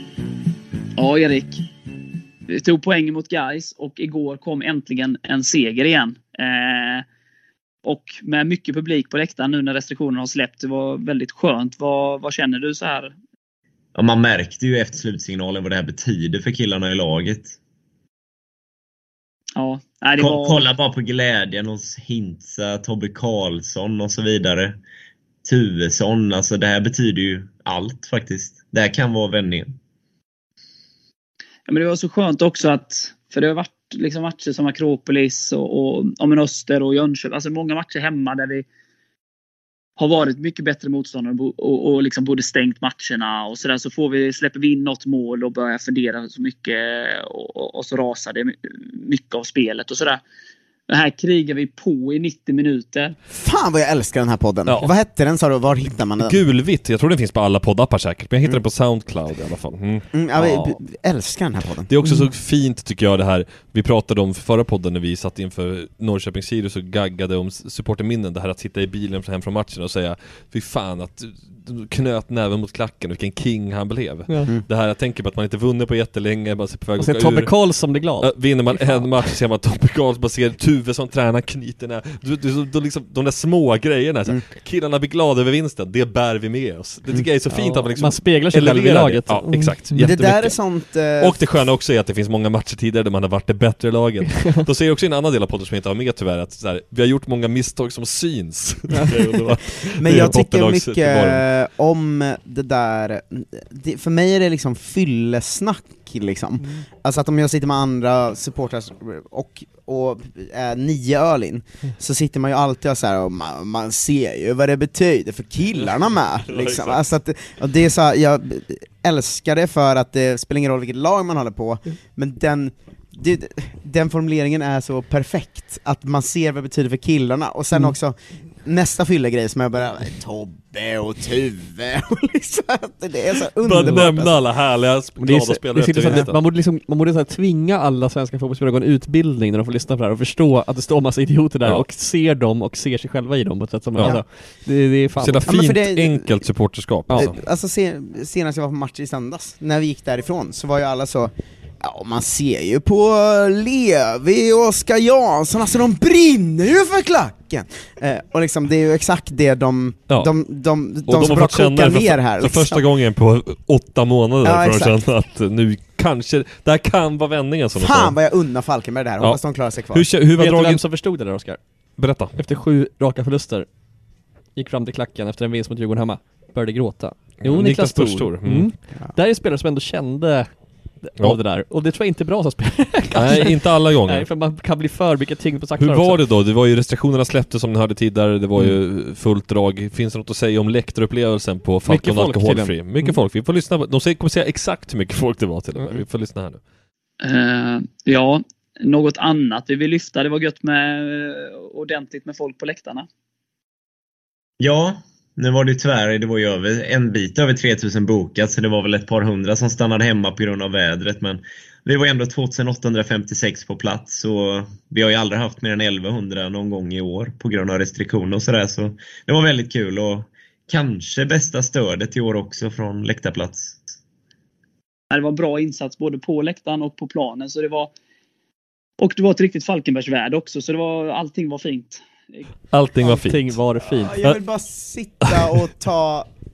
Ja, Erik. Vi tog poäng mot Gais och igår kom äntligen en seger igen. Eh, och med mycket publik på läktaren nu när restriktionerna har släppt. Det var väldigt skönt. Vad, vad känner du så här? Ja, man märkte ju efter slutsignalen vad det här betyder för killarna i laget. Ja, nej, det Ko- var... Kolla bara på glädjen hos Hintsa, Tobbe Karlsson och så vidare. Tuvesson, alltså det här betyder ju allt faktiskt. Det här kan vara vändningen. Ja, men det var så skönt också att, för det har varit liksom matcher som Akropolis och, och ja, men Öster och Jönköping. Alltså många matcher hemma där vi har varit mycket bättre motståndare och, bo- och, och liksom både stängt matcherna och sådär. Så får vi, släpper vi in något mål och börjar fundera så mycket och, och, och så rasar det my- mycket av spelet och sådär. Det här krigar vi på i 90 minuter. Fan vad jag älskar den här podden. Ja. Vad hette den sa du, var hittar man den? Gulvitt, jag tror den finns på alla poddappar säkert, men jag hittade den på Soundcloud i alla fall. Mm. Mm, ja, vi- Ja. b- Älskar den här podden. Det är också Mm. så fint tycker jag det här, vi pratade om förra podden när vi satt inför Norrköping Sirius och gaggade om s- supporterminnen, det här att sitta i bilen hem från matchen och säga Fy fan att du knöt näven mot klacken, vilken king han blev. Ja. Mm. Det här, jag tänker på att man inte vunnit på jättelänge, man ser på väg Och sen Tobbe Karlsson blir glad. Ja, vinner man en match ser man Tobbe Karlsson, man ser Tuve som tränar knyterna. Du, du, du, du, liksom, de där små grejerna, så här, Mm. killarna blir glada över vinsten, det bär vi med oss. Det tycker jag är så Ja. fint att man liksom Man speglar sig själv i eleverar det. laget. Ja, Mm. exakt. Men det där är Jättemycket. sånt, eh, Och det sköna också är att det finns många matcher tidigare där man har varit det bättre laget. Då ser jag också i en annan del av podden som jag inte har med tyvärr, att så här, vi har gjort många misstag som syns. Det är underbart. Men Det är jag tycker bottenlags- tillvaron. mycket eh, om det där, det, för mig är det liksom fyllesnack liksom. Mm. Alltså att om jag sitter med andra supportrar och, och är nio öl in, Mm. så sitter man ju alltid och så här och man, man ser ju vad det betyder för killarna med. Ja, Liksom. exakt. Alltså att, och det är Mm. så här, jag älskar det för att det spelar ingen roll vilket lag man håller på, men den det, den formuleringen är så perfekt, att man ser vad det betyder för killarna, och sen Mm. också nästa fyllegrej som jag bara Tobbe och Tuve och liksom, att det är så Bara underbart nämna alla härliga, Men Det är, glada så- spelare det är så efter intressant, vinsten. man borde, liksom, man borde så här tvinga alla svenska fotbollsspelare att gå en utbildning när de får lyssna på det här och förstå att det står massa idioter där Ja. och ser dem och ser sig själva i dem på ett sätt som, Ja. alltså, det, det är fan... Så jävla Ja, men för fint, det- enkelt supporterskap Ja. alltså. Alltså se, senast jag var på match i söndags, när vi gick därifrån, så var ju alla så Ja, man ser ju på Levi och Oskar Jansson, alltså de brinner ju för klacken! Eh, och liksom, det är ju exakt det de, Ja. de, de, de, Och de som har bara fått känna kokar det för, ner här för liksom. första gången på åtta månader Ja, får de exakt. känna att nu kanske, det här kan vara vändningen som de sa. Fan vad jag unnar Falkenberg det här, Ja. hoppas de klarar sig kvar. Hur kä- hur var Vet du vem dragen- som förstod det där Oskar? Berätta. Efter sju raka förluster, gick fram till klacken efter en vinst mot Djurgården hemma, började gråta. Jo, Ja, Niklas Niklas Thor. Thor, Mm. mm. Det här är spelare som ändå kände Ja. av det där, och det tror jag inte är bra som spelare Nej, inte alla gånger. Nej, för man kan bli för mycket tyngd på Hur axlar var också. det då? Det var ju restriktionerna släpptes som ni hörde tidigare, det var Mm. ju fullt drag. Finns det något att säga om läktarupplevelsen på Falcon folk Alkoholfri? tydligen. Mycket Mm. folk. Vi får lyssna på, de säger- kommer säga exakt hur mycket folk det var till och med. Vi får lyssna här nu. Eh, ja, något annat vi vill lyfta. Det var gött med eh, ordentligt med folk på läktarna. Ja, nu var det ju tyvärr, det var ju över, en bit över 3000 bokat så det var väl ett par hundra som stannade hemma på grund av vädret men vi var ändå 2856 på plats så vi har ju aldrig haft mer än 1100 någon gång i år på grund av restriktioner och sådär så det var väldigt kul och kanske bästa stödet i år också från läktarplats. Det var en bra insats både på läktaren och på planen. Så det var, och det var ett riktigt Falkenbergsvärde också, så det var, allting var fint. Allting var fint. Allting var fint. Ja, Jag vill bara sitta och ta,